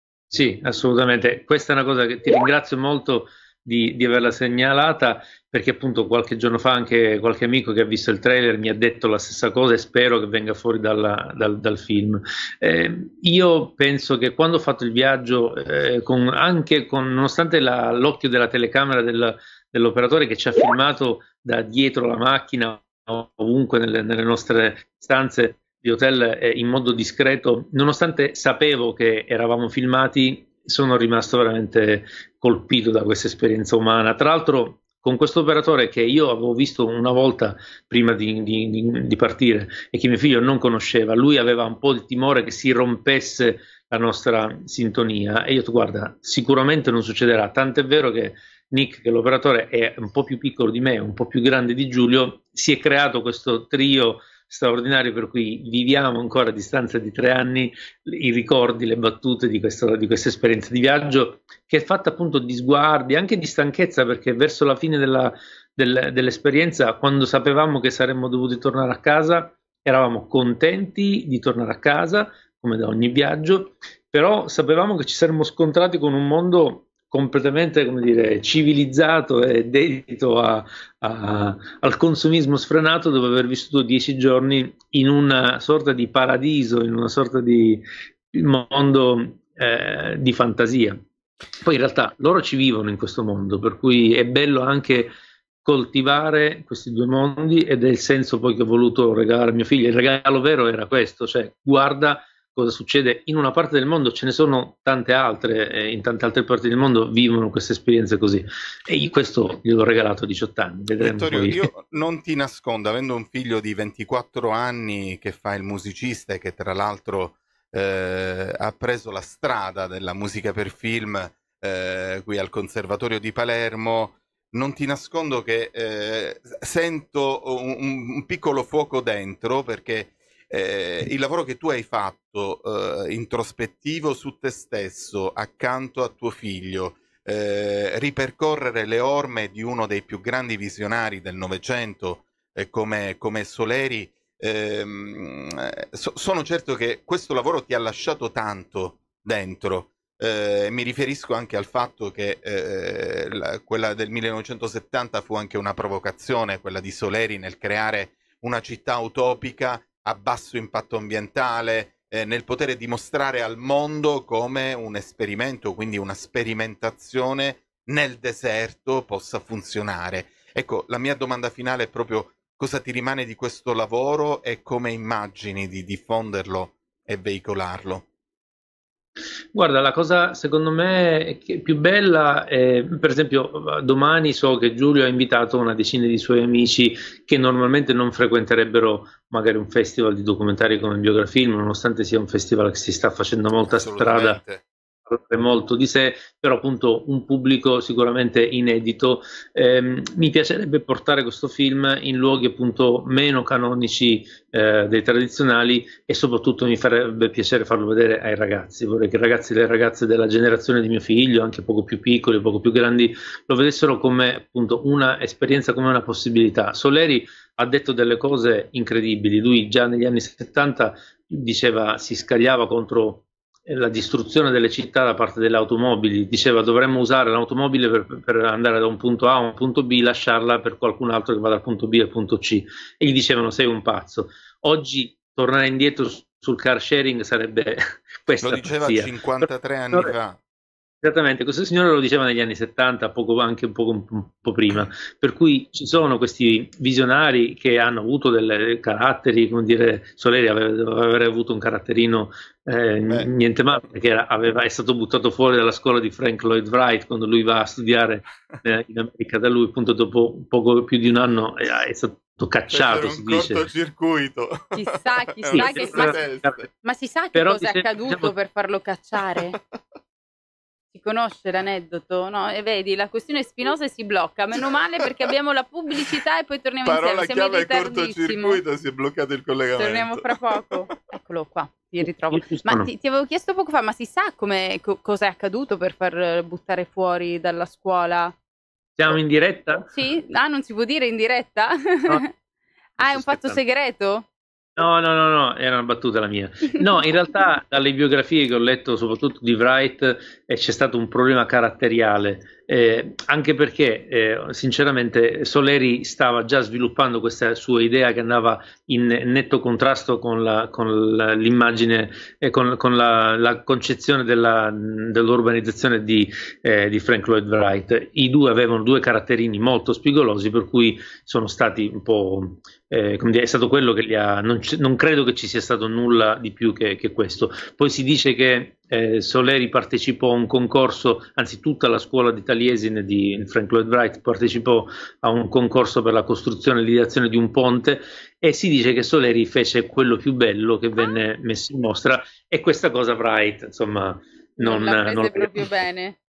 Sì, assolutamente. Questa è una cosa che ti ringrazio molto di, di, averla segnalata perché appunto qualche giorno fa anche qualche amico che ha visto il trailer mi ha detto la stessa cosa e spero che venga fuori dalla, dal, dal, film. Eh, io penso che quando ho fatto il viaggio, eh, con, anche con, nonostante la, l'occhio della telecamera del, dell'operatore che ci ha filmato da dietro la macchina ovunque nelle, nelle nostre stanze di hotel eh, in modo discreto, nonostante sapevo che eravamo filmati, sono rimasto veramente colpito da questa esperienza umana. Tra l'altro, con questo operatore che io avevo visto una volta prima di, di, di, partire e che mio figlio non conosceva, lui aveva un po' il timore che si rompesse la nostra sintonia e io ho detto guarda sicuramente non succederà, tant'è vero che Nick, che l'operatore è un po' più piccolo di me, un po' più grande di Giulio, si è creato questo trio straordinario per cui viviamo ancora a distanza di tre anni i ricordi, le battute di, questo, di questa esperienza di viaggio che è fatta appunto di sguardi, anche di stanchezza perché verso la fine della, del, dell'esperienza, quando sapevamo che saremmo dovuti tornare a casa, eravamo contenti di tornare a casa, come da ogni viaggio, però sapevamo che ci saremmo scontrati con un mondo completamente come dire, civilizzato e dedito a, a, al consumismo sfrenato dopo aver vissuto dieci giorni in una sorta di paradiso, in una sorta di mondo eh, di fantasia. Poi in realtà loro ci vivono in questo mondo, per cui è bello anche coltivare questi due mondi ed è il senso poi che ho voluto regalare a mio figlio. Il regalo vero era questo, cioè guarda cosa succede in una parte del mondo, ce ne sono tante altre, eh, in tante altre parti del mondo vivono queste esperienze così. E io questo gliel'ho regalato a 18 anni. Vittorio, poi. io non ti nascondo, avendo un figlio di 24 anni che fa il musicista e che tra l'altro eh, ha preso la strada della musica per film eh, qui al Conservatorio di Palermo, non ti nascondo che eh, sento un, un piccolo fuoco dentro perché eh, il lavoro che tu hai fatto eh, introspettivo su te stesso accanto a tuo figlio, eh, ripercorrere le orme di uno dei più grandi visionari del Novecento eh, come, come, Soleri, ehm, so, sono certo che questo lavoro ti ha lasciato tanto dentro. Eh, mi riferisco anche al fatto che eh, la, quella del 1970 fu anche una provocazione, quella di Soleri nel creare una città utopica a basso impatto ambientale, eh, nel poter dimostrare al mondo come un esperimento, quindi una sperimentazione nel deserto possa funzionare. Ecco, la mia domanda finale è proprio cosa ti rimane di questo lavoro e come immagini di diffonderlo e veicolarlo? Guarda, la cosa secondo me più bella è, per esempio, domani so che Giulio ha invitato una decina di suoi amici che normalmente non frequenterebbero magari un festival di documentari come il Biografilm, nonostante sia un festival che si sta facendo molta strada molto di sé, però appunto un pubblico sicuramente inedito. Eh, mi piacerebbe portare questo film in luoghi appunto meno canonici eh, dei tradizionali e soprattutto mi farebbe piacere farlo vedere ai ragazzi. Vorrei che i ragazzi e le ragazze della generazione di mio figlio, anche poco più piccoli, poco più grandi, lo vedessero come appunto una esperienza, come una possibilità. Soleri ha detto delle cose incredibili. Lui già negli anni 70 diceva, si scagliava contro la distruzione delle città da parte delle automobili, diceva dovremmo usare l'automobile per, per, andare da un punto A a un punto B, lasciarla per qualcun altro che va dal punto B al punto C e gli dicevano sei un pazzo. Oggi tornare indietro sul car sharing sarebbe questa. Lo diceva pazzia. 53 anni fa. Esattamente, questo signore lo diceva negli anni 70, poco, anche un po', un po', prima, per cui ci sono questi visionari che hanno avuto dei caratteri, come dire, Soleri aveva, aveva avuto un caratterino eh, niente male, perché era, aveva, è stato buttato fuori dalla scuola di Frank Lloyd Wright quando lui va a studiare eh, in America, da lui appunto dopo poco più di un anno è, è stato cacciato si dice. cortocircuito. Chissà chissà che, ma, ma, si sa che cosa è accaduto diciamo... per farlo cacciare si conosce l'aneddoto, no? E vedi, la questione spinosa e si blocca. Meno male perché abbiamo la pubblicità e poi torniamo Parola insieme. Siamo chiave cortocircuito, si è bloccato il collegamento. Torniamo fra poco. Eccolo qua, ti ritrovo. Ma ti, ti, avevo chiesto poco fa, ma si sa come, co- cosa è accaduto per far buttare fuori dalla scuola? Siamo in diretta? Sì? Ah, non si può dire in diretta? No. ah, è un fatto segreto? No, no, no, no, era una battuta la mia. No, in realtà dalle biografie che ho letto, soprattutto di Wright, eh, c'è stato un problema caratteriale, eh, anche perché eh, sinceramente Soleri stava già sviluppando questa sua idea che andava in netto contrasto con, la, con la, l'immagine e con, con la, la, concezione della, dell'urbanizzazione di, eh, di, Frank Lloyd Wright. I due avevano due caratterini molto spigolosi, per cui sono stati un po' eh, è stato quello che li ha. Non, non, credo che ci sia stato nulla di più che, che questo. Poi si dice che eh, Soleri partecipò a un concorso, anzi tutta la scuola di Taliesin di Frank Lloyd Wright partecipò a un concorso per la costruzione e l'ideazione di un ponte e si dice che Soleri fece quello più bello che venne messo in mostra e questa cosa Wright insomma non, non l'ha non, proprio bene